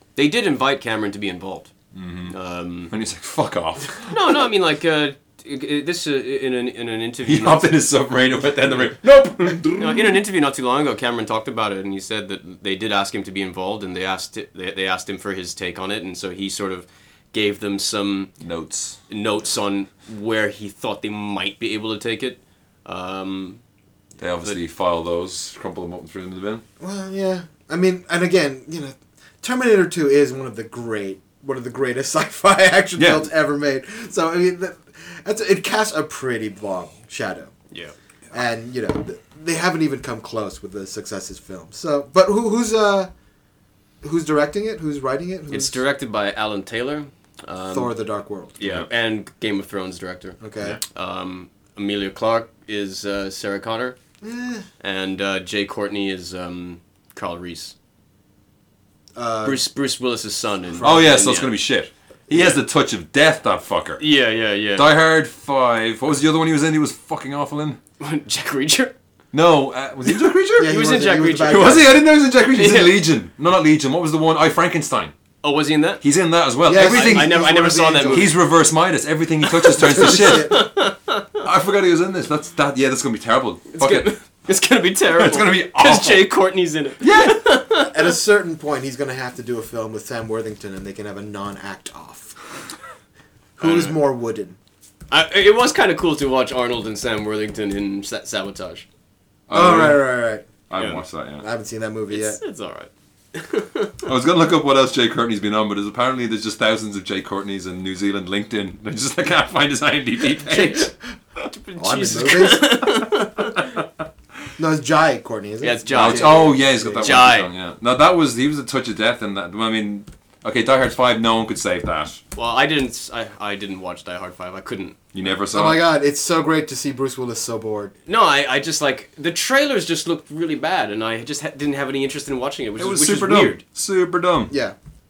They did invite Cameron to be involved. Um, And he's like, "Fuck off." No, no, I mean like uh, t- uh, this uh, in an in an he interview. Not, hopped in his submarine and went down the ring. Nope. no, in an interview not too long ago, Cameron talked about it, and he said that they did ask him to be involved, and they asked they, they asked him for his take on it, and so he sort of gave them some Notes. notes on where he thought they might be able to take it. Um, They obviously file those, crumple them up, and throw them in the bin. Well, yeah. I mean, and again, you know, Terminator Two is one of the great, one of the greatest sci-fi action Yeah. films ever made. So I mean, that, that's it casts a pretty long shadow. yeah. and you know th- they haven't even come close with the successes film. So, but who, who's uh, who's directing it? Who's writing it? Who's It's directed by Alan Taylor. Um, Thor: The Dark World. Yeah, and Game of Thrones director. Okay. Um, Amelia Clark is uh, Sarah Connor, Eh, and uh, Jay Courtney is um, Carl Reese. uh, Bruce Bruce Willis's son. In, Oh yeah, so in- it's gonna be shit. He has the touch of death, that fucker. Yeah, yeah, yeah. Die Hard Five. What was the other one he was in? He was fucking awful in. Jack Reacher. No, uh, was he in Jack Reacher? he was in the- Jack the Reacher. bad He guy. Was he? I didn't know he was in Jack Reacher. He's Yeah. in Legion. No, not Legion. What was the one? I Frankenstein. Oh, was he in that? He's in that as well. Yes. Everything. I, I never, I he's one never of saw the that movie. He's reverse Midas. Everything he touches turns to shit. I forgot he was in this. That's that. Yeah, that's gonna be terrible. Fuck It's gonna, it. it's gonna be terrible. It's gonna be because awful. Jay Courtney's in it. Yeah. At a certain point, he's going to have to do a film with Sam Worthington, and they can have a non-act off. Who's more wooden? I, it was kind of cool to watch Arnold and Sam Worthington in Sa- Sabotage. Oh, right, right, right. I haven't Yeah. watched that yet. I haven't seen that movie It's, yet. it's all right. I was gonna look up what else Jay Courtney's been on, but there's apparently there's just thousands of Jay Courtney's in New Zealand LinkedIn. I just I can't find his IMDb page. Oh, I'm in Jesus Christ. movies. no, it's Jai Courtney, isn't it? Yeah, it's Oh, Jai. it's- oh yeah, he's got that Jai. one. song, Yeah. No, that was he was a touch of death in that. I mean, okay, Die Hard Five. No one could save that. Well, I didn't. s- I, I didn't watch Die Hard Five. I couldn't. You never saw. Oh my it. God, it's so great to see Bruce Willis so bored. No, I, I just like the trailers just looked really bad, and I just ha- didn't have any interest in watching it, which It is was which super is dumb. weird. Super dumb. Yeah.